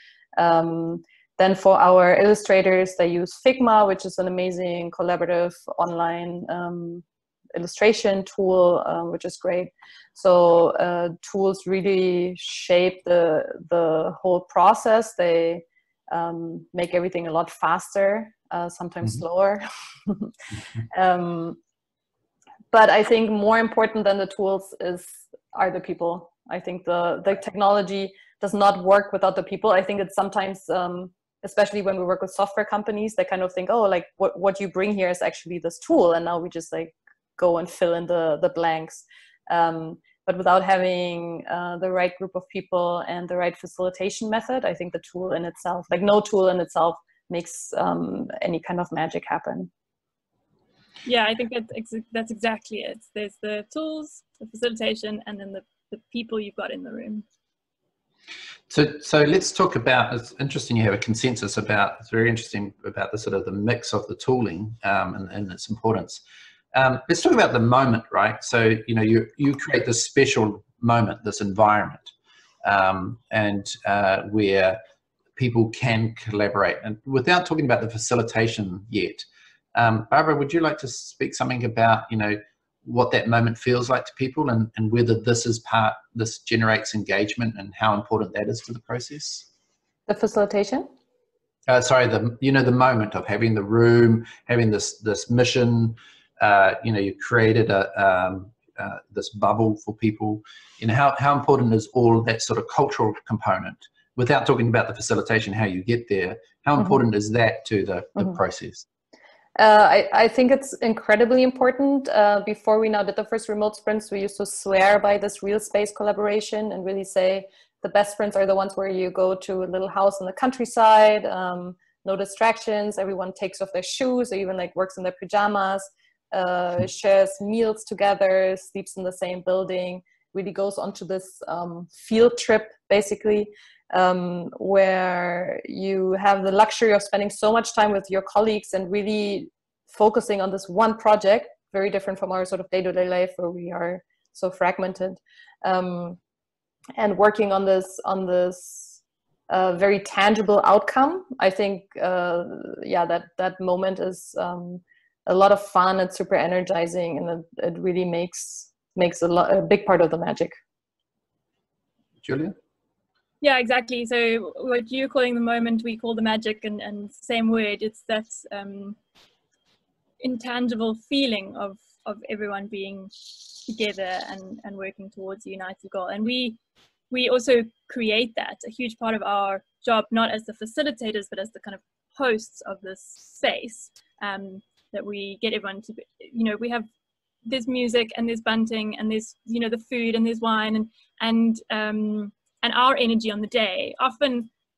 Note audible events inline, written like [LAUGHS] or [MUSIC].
Um, then for our illustrators, they use Figma, which is an amazing collaborative online um, illustration tool, um, which is great. So uh, tools really shape the the whole process. They um, make everything a lot faster, uh, sometimes mm-hmm. slower. [LAUGHS] um, but I think more important than the tools is are the people. I think the the technology does not work without the people. I think it's sometimes um, especially when we work with software companies they kind of think oh like what, what you bring here is actually this tool and now we just like go and fill in the the blanks um, but without having uh, the right group of people and the right facilitation method i think the tool in itself like no tool in itself makes um, any kind of magic happen Yeah, I think that's, ex- that's exactly it. There's the tools, the facilitation, and then the, the people you've got in the room. So, so let's talk about. It's interesting you have a consensus about. It's very interesting about the sort of the mix of the tooling um, and, and, its importance. Um, let's talk about the moment, right? So, you know, you you create this special moment, this environment, um, and uh, where people can collaborate. And without talking about the facilitation yet, um, Barbara, would you like to speak something about, you know, what that moment feels like to people and, and whether this is part this generates engagement and how important that is to the process the facilitation uh, sorry the you know the moment of having the room having this this mission uh, you know you created a um, uh, this bubble for people you know how, how important is all that sort of cultural component without talking about the facilitation how you get there how mm-hmm. important is that to the, the mm-hmm. process uh, I, I, think it's incredibly important. Uh, before we now did the first remote sprints, we used to swear by this real space collaboration and really say the best sprints are the ones where you go to a little house in the countryside, um, no distractions, everyone takes off their shoes or even like works in their pajamas, uh, shares meals together, sleeps in the same building, really goes onto this um, field trip basically um, where you have the luxury of spending so much time with your colleagues and really focusing on this one project, very different from our sort of day to day life where we are so fragmented, um, and working on this on this uh, very tangible outcome. I think, uh, yeah, that that moment is um, a lot of fun and super energizing, and it, it really makes makes a, lot, a big part of the magic. Julia. Yeah, exactly. So what you're calling the moment, we call the magic, and, and same word. It's that um, intangible feeling of of everyone being together and and working towards a united goal. And we we also create that. A huge part of our job, not as the facilitators, but as the kind of hosts of this space. Um, that we get everyone to, you know, we have there's music and there's bunting and there's you know the food and there's wine and and um, and our energy on the day. Often